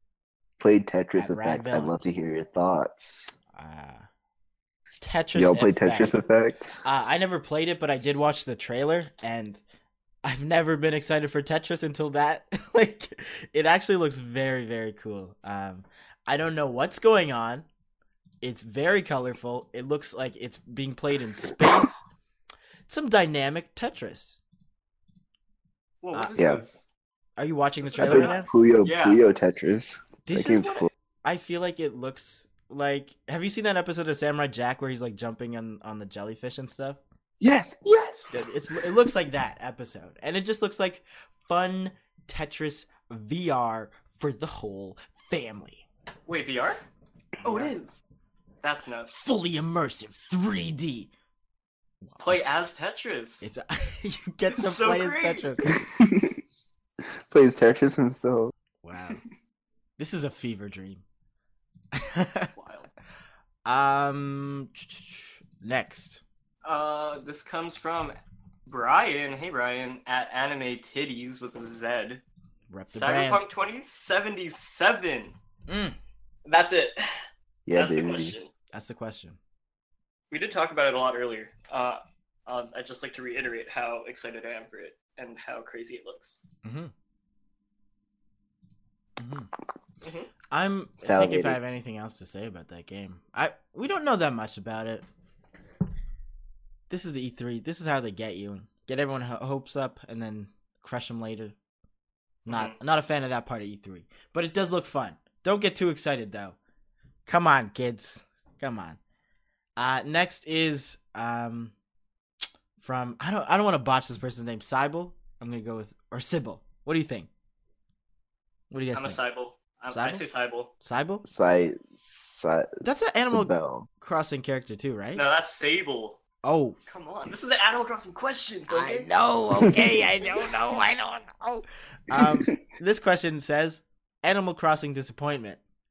Played Tetris At Effect. Ragville. I'd love to hear your thoughts. Uh, Tetris. Y'all play Effect. Tetris Effect? Uh, I never played it, but I did watch the trailer, and I've never been excited for Tetris until that. like, it actually looks very, very cool. Um, I don't know what's going on. It's very colorful. It looks like it's being played in space. Some dynamic Tetris. Whoa, what Uh, is yeah. this? Are you watching the I I trailer played right now? Puyo Yeah. Puyo Tetris. This that is game's what cool. I feel like it looks like. Have you seen that episode of Samurai Jack where he's like jumping on on the jellyfish and stuff? Yes, yes. It- It's it looks like that episode, and it just looks like fun Tetris VR for the whole family. Wait, VR? Oh, it is. That's nuts. Fully immersive 3D. Play It's, as Tetris. it's you get to It's so play as great. Tetris. Plays Tetris himself. Wow, this is a fever dream. wild. um, next. Uh, this comes from Brian. Hey, Brian at Anime Titties with a Z. Rep the brand. Cyberpunk 2077. Mm, That's it. Yeah, That's the baby. question. that's the question. We did talk about it a lot earlier. Uh, uh, I'd just like to reiterate how excited I am for it and how crazy it looks. Mm-hmm. hmm Mhm. I'm thinking if Salivated. I have anything else to say about that game. I we don't know that much about it. This is the E3. This is how they get you. Get everyone ho- hopes up and then crush them later. Not not a fan of that part of E3, but it does look fun. Don't get too excited though. Come on, kids. Come on. Uh next is um from I don't I don't want to botch this person's name. Sybil. I'm gonna go with or Sybil. What do you think? What do you guys I'm a think? Cybel. I, I Cybele? say Cybel. Sybil? Cy, Cy, That's an Animal Sabelle. Crossing character too, right? No, that's Sable. Oh, Come on. This is an Animal Crossing question. I Logan. know. Okay, I don't know. I don't know. Um, this question says Animal Crossing disappointment,